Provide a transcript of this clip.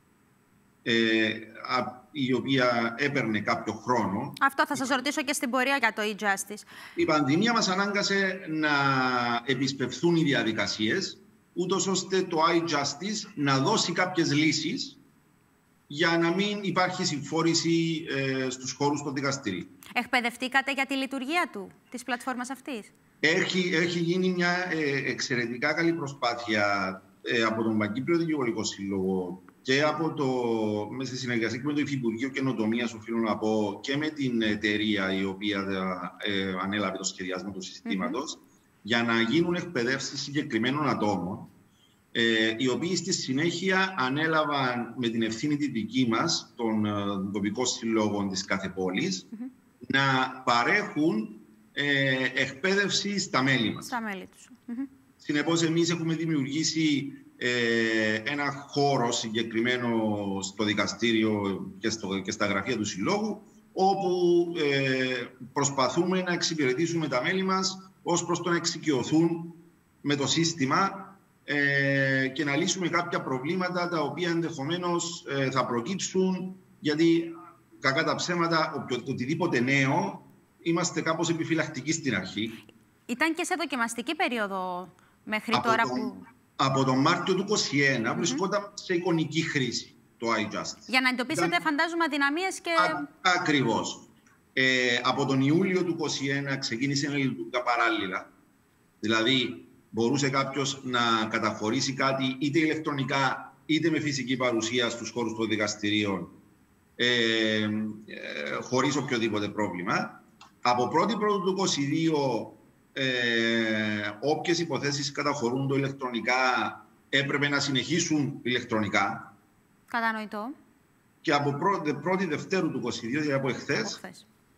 ε, η οποία έπαιρνε κάποιο χρόνο. Αυτό θα σας ρωτήσω και στην πορεία για το e-justice. Η πανδημία μας ανάγκασε να επισπευθούν οι διαδικασίες, ούτως ώστε το e-justice να δώσει κάποιες λύσεις για να μην υπάρχει συμφόρηση ε, στους χώρους των δικαστηρίων. Εκπαιδευτήκατε για τη λειτουργία του, της πλατφόρμας αυτής; Έχει, έχει γίνει μια ε, εξαιρετικά καλή προσπάθεια ε, από τον Παγκύπριο Δικηγορικό Σύλλογο και από το, μέσα στη συνεργασία με το Υφυπουργείο Καινοτομίας, οφείλω να πω, και με την εταιρεία η οποία ε, ανέλαβε το σχεδιασμό του συστήματος, για να γίνουν εκπαιδεύσεις συγκεκριμένων ατόμων ε, οι οποίοι στη συνέχεια ανέλαβαν με την ευθύνη τη δική μας, των ε, τοπικών συλλόγων της κάθε πόλης, να παρέχουν ε, εκπαίδευση στα μέλη μας. Στα μέλη τους. Συνεπώς, εμείς έχουμε δημιουργήσει ε, ένα χώρο συγκεκριμένο στο δικαστήριο και, στο, και στα γραφεία του Συλλόγου, όπου ε, προσπαθούμε να εξυπηρετήσουμε τα μέλη μας ως προς το να εξοικειωθούν με το σύστημα ε, και να λύσουμε κάποια προβλήματα τα οποία ενδεχομένως ε, θα προκύψουν γιατί κακά τα ψέματα, οτιδήποτε νέο, είμαστε κάπως επιφυλακτικοί στην αρχή. Ήταν και σε δοκιμαστική περίοδο μέχρι τώρα που... Από τον Μάρτιο του 2021 mm βρισκόταν σε εικονική χρήση το iJustice. Για να εντοπίσετε, Ήταν... φαντάζομαι, αδυναμίες και... Α, ακριβώς. Ε, από τον Ιούλιο του 2021 ξεκίνησε να λειτουργεί παράλληλα. Δηλαδή, μπορούσε κάποιος να καταχωρήσει κάτι είτε ηλεκτρονικά είτε με φυσική παρουσία στους χώρους των δικαστηρίων ε, ε, χωρίς οποιοδήποτε πρόβλημα. Από 1η Πρώτου του 2022 ε, όποιες υποθέσεις καταχωρούν ηλεκτρονικά έπρεπε να συνεχίσουν ηλεκτρονικά. Κατανοητό. Και από 1η Δευτέρου του 2022, δηλαδή από εχθές,